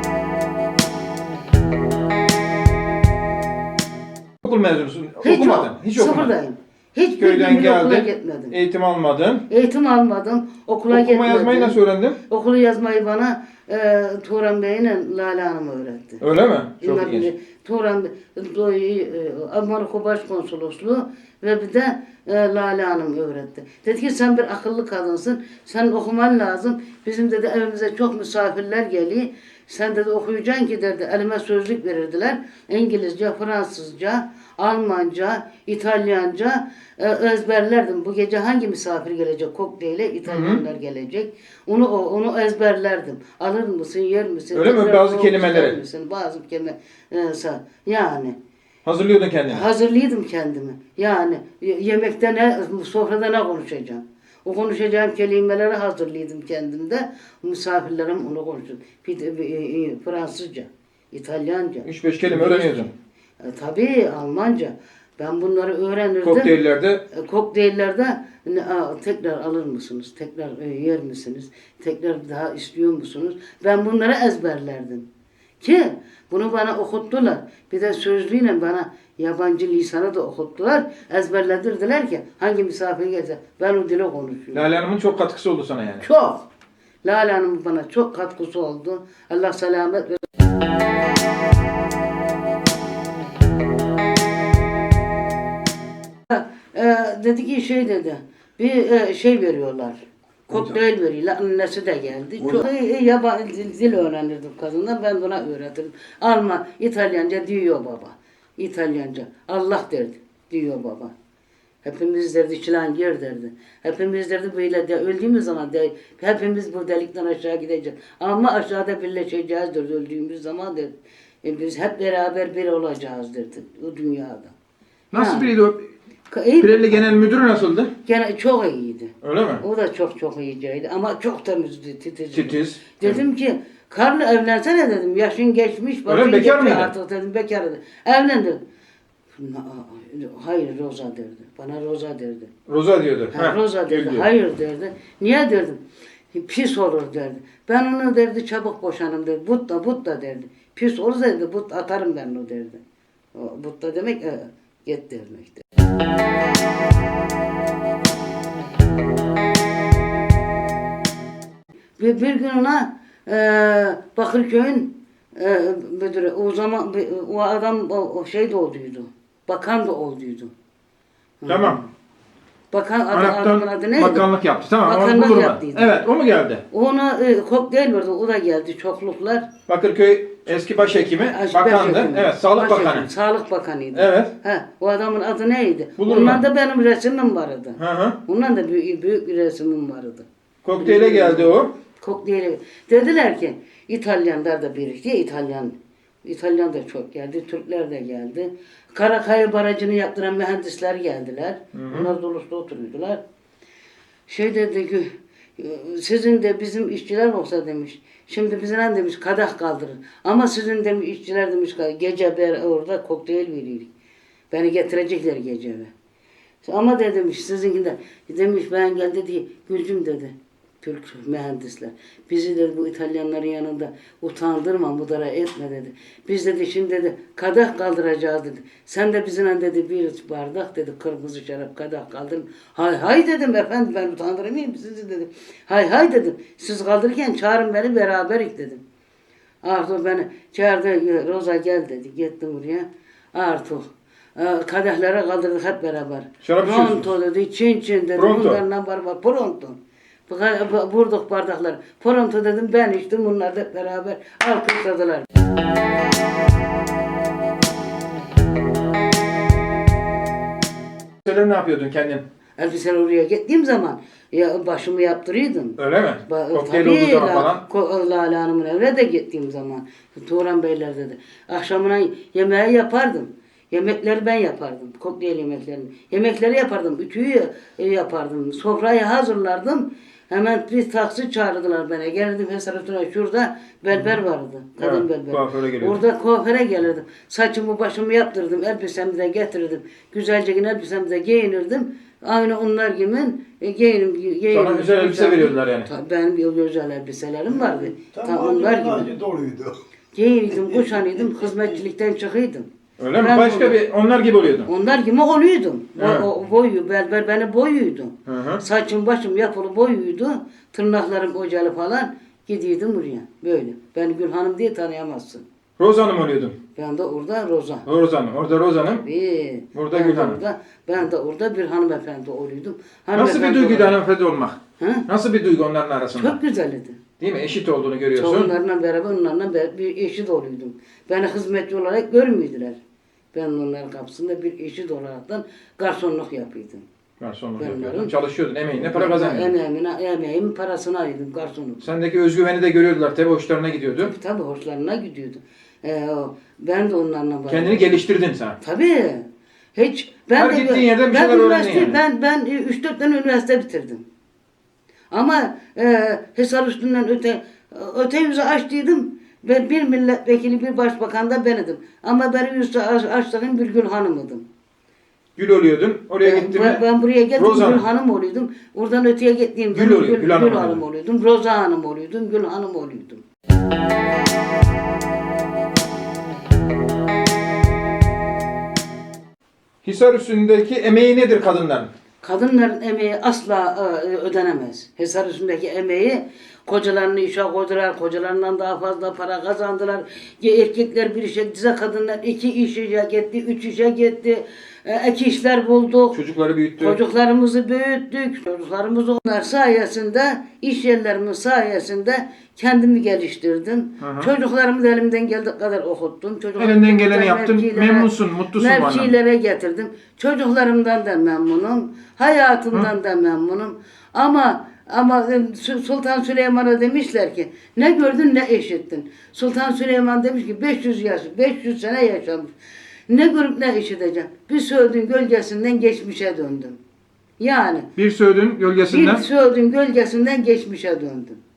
Okul mezunusun. Hiç okumadın. yok. Hiç okumadın. Sıfırdayım. Hiç Köyden okula geldin. gitmedim. Eğitim almadın. Eğitim almadım. Okula Okuma gitmedim. yazmayı nasıl öğrendin? Okulu yazmayı bana e, Turan Bey'le Lale Hanım öğretti. Öyle mi? Çok Bunlar ilginç. Turan Bey, e, Amerika Başkonsolosluğu ve bir de e, Lale Hanım öğretti. Dedi ki sen bir akıllı kadınsın, sen okuman lazım. Bizim dedi evimize çok misafirler geliyor. Sen dedi okuyacaksın ki derdi. Elime sözlük verirdiler. İngilizce, Fransızca, Almanca, İtalyanca e, ezberlerdim. Bu gece hangi misafir gelecek? Kokteyle İtalyanlar gelecek. Onu o- onu ezberlerdim. Alır mısın, yer misin? Öyle mi? Bazı kelimeleri. misin? Bazı kelime e, yani Hazırlıyordun kendini. hazırlıydım kendimi. Yani yemekte ne, sofrada ne konuşacağım. O konuşacağım kelimeleri hazırlıydım kendimde. Misafirlerim onu de, e, e, Fransızca, İtalyanca. 3-5 kelime öğreniyordun. E, tabii Almanca. Ben bunları öğrenirdim. Kokteyllerde E, Kokteyllerde aa, tekrar alır mısınız? Tekrar e, yer misiniz? Tekrar daha istiyor musunuz? Ben bunları ezberlerdim. Ki bunu bana okuttular. Bir de sözlüğüyle bana yabancı lisanı da okuttular. Ezberledirdiler ki hangi misafir gelse ben o dile konuşuyorum. Lale Hanım'ın çok katkısı oldu sana yani. Çok. Lale Hanım bana çok katkısı oldu. Allah selamet ve Ee, dedi ki şey dedi. Bir e, şey veriyorlar. Kokteyl veriyorlar. Annesi de geldi. Çok iyi, iyi yabancı dil, dil öğrenirdim kadından. Ben buna öğretirdim. Alman, İtalyanca diyor baba. İtalyanca. Allah derdi. Diyor baba. Hepimiz derdi çilan yer derdi. Hepimiz derdi böyle de öldüğümüz zaman de, hepimiz bu delikten aşağı gideceğiz. Ama aşağıda birleşeceğiz derdi öldüğümüz zaman derdi. E, biz hep beraber bir olacağız derdi o dünyada. Nasıl Ha. biriydi o? İyi, Pirelli Genel Müdürü nasıldı? gene çok iyiydi. Öyle mi? O da çok çok iyiceydi ama çok temizdi, titizdi. Titiz. Dedim ki karlı evlensene dedim. Yaşın geçmiş, Öyle başın mi? Bekar geçmiş mıydı? artık dedim. Bekar dedim. Evlendi. Hayır Roza derdi. Bana Roza derdi. Roza diyordu. Ha, Ha, Roza derdi. Hayır derdi. Niye derdim? Pis olur derdi. Ben onu derdi çabuk boşanım derdi. But da but da derdi. Pis olur derdi. But atarım ben onu derdi. O, but da demek e, git demekti. Bir, bir gün ona e, Bakırköy'ün e, müdürü o zaman o adam o, şey de olduydu. Bakan da olduydu. Tamam. Bakan adı, adamın adı neydi? bakanlık yaptı. Tamam. onu Bakanlık ben. yaptıydı. Evet o mu geldi? Ona e, kokteyl verdi. O da geldi çokluklar. Bakırköy eski başhekimi, Aş- bakandı. Evet, Sağlık Başhekim, Bakanı. Sağlık Bakanıydı. Evet. He, o adamın adı neydi? Bulurum Ondan da benim resimim vardı. Hı hı. Ondan da büyük, büyük bir resimim vardı. Kokteyle geldi o. Kokteyli. Dediler ki İtalyanlar da birikti. İtalyan İtalyan da çok geldi. Türkler de geldi. Karakaya Barajı'nı yaptıran mühendisler geldiler. Onlar Dolus'ta oturuyordular. Şey dedi ki sizin de bizim işçiler olsa demiş. Şimdi bizden demiş kadah kaldırın. Ama sizin demiş işçiler demiş gece ber orada kokteyl veririk. Beni getirecekler gece eve. Ama de demiş sizinkinden. Demiş ben gel dedi Gülcüm dedi. Türk mühendisler. Bizi dedi bu İtalyanların yanında utandırma, mudara etme dedi. Biz dedi şimdi dedi kadah kaldıracağız dedi. Sen de bizimle dedi bir bardak dedi kırmızı şarap kadah kaldırın. Hay hay dedim efendim ben utandırmayayım sizi dedim. Hay hay dedim. Siz kaldırırken çağırın beni beraberik dedim. Artık beni çağırdı Roza gel dedi. Gittim buraya. Artık kadehlere kaldırdık hep beraber. Şarap Pronto dedi, çin çin dedi. Pronto. Bunlarla beraber pronto. Vurduk bardakları. Pronto dedim ben içtim bunlar da beraber alkışladılar. Sen ne yapıyordun kendin? Elbiseler oraya gittiğim zaman ya başımı yaptırıyordum. Öyle mi? Ba- Kokteyl olduğu zaman La- falan. Ko- Lale Hanım'ın evine de gittiğim zaman Turan Beyler dedi. Akşamına yemeği yapardım. Yemekleri ben yapardım. Kokteyl yemeklerini. Yemekleri yapardım. Ütüyü e, yapardım. Sofrayı hazırlardım. Hemen bir taksi çağırdılar beni. Geldim Hesarıtına şurada berber vardı. Kadın Evet, berber. kuaföre geliyordun. Orada kuaföre gelirdim. Saçımı başımı yaptırdım. Elbisemi de getirirdim. Güzelce yine elbisemi de giyinirdim. Aynı onlar gibi e, giyinim, giyinim. Sana özel elbise veriyordular yani. Tabii benim bir özel elbiselerim vardı. Tam, onlar gibi. acı doluydu. Giyinirdim, kuşanıydım, hizmetçilikten çıkıydım. Öyle mi? Ben Başka bir onlar gibi oluyordun. Onlar gibi oluyordum. O, Evet. o, boyu, berber beni boyuydu. Hı hı. Saçım başım yapılı boyuydu. Tırnaklarım ocalı falan. Gidiyordum buraya. Böyle. Beni Gül Hanım diye tanıyamazsın. Roz Hanım oluyordun. Ben de orada Roza. Roz Hanım. Orada Roz Hanım. Ee, Burada ben Gül de Hanım. Orada, ben de orada bir hanımefendi oluyordum. Nasıl bir Hanımefendi duyguydu olarak- hanımefendi olmak? Hı? Nasıl bir duygu onların arasında? Çok güzeldi. Değil mi? Eşit olduğunu görüyorsun. Onlarla beraber onlarla bir eşit oluyordum. Beni hizmetçi olarak görmüyordular. Ben onların kapısında bir eşit olaraktan garsonluk yapıyordum. Garsonluk Ben yapıyordun. Çalışıyordun. Emeğinle para kazanıyordun. Emeğimin, emeğimin parasını alıyordum garsonluk. Sendeki özgüveni de görüyordular. Tabi hoşlarına gidiyordu. Tabii hoşlarına gidiyordu. Ee, ben de onlarla beraber. Kendini geliştirdin sen. Tabii. Hiç ben Her de gittiğin yerden bir şeyler öğrendin yani. ben ben 3-4 tane üniversite bitirdim. Ama e, Hisar üstünden öte öte yüzü açtıydım. Ben bir milletvekili, bir başbakan da ben idim. Ama ben yüzü aç- açtığım bir Gül Hanım'ydım. Gül oluyordun. Oraya Ben, gittin ben, mi? ben buraya geldim Roza Gül Hanım. Hanım oluyordum. Oradan öteye gittiğim Gül oluyor, Gül Hanım oluyordu. oluyordum. Roza Hanım oluyordum, Gül Hanım oluyordum. Hisar üstündeki emeği nedir kadınların? Kadınların emeği asla e, ödenemez. Hesar üstündeki emeği kocalarını işe koydular, kocalarından daha fazla para kazandılar. Ya Erkekler bir işe gittiyse kadınlar iki işe gitti, üç işe gitti. E, Ek işler bulduk. Çocukları büyüttü. Çocuklarımızı büyüttük. Çocuklarımızı onlar sayesinde, iş yerlerimin sayesinde kendimi geliştirdim. Hı hı. Çocuklarımı elimden geldiği kadar okuttum. Çocuklarımı Elinden geleni yaptın, memnunsun, mutlusun bana. Mevkilere getirdim. Çocuklarımdan da memnunum. Hayatımdan da memnunum. Ama ama Sultan Süleyman'a demişler ki ne gördün ne işittin. Sultan Süleyman demiş ki 500 yaş, 500 sene yaşamış. Ne görüp ne işiteceğim. Bir söğüdün gölgesinden geçmişe döndüm. Yani Bir söğüdün gölgesinden bir söğüdün gölgesinden geçmişe döndüm.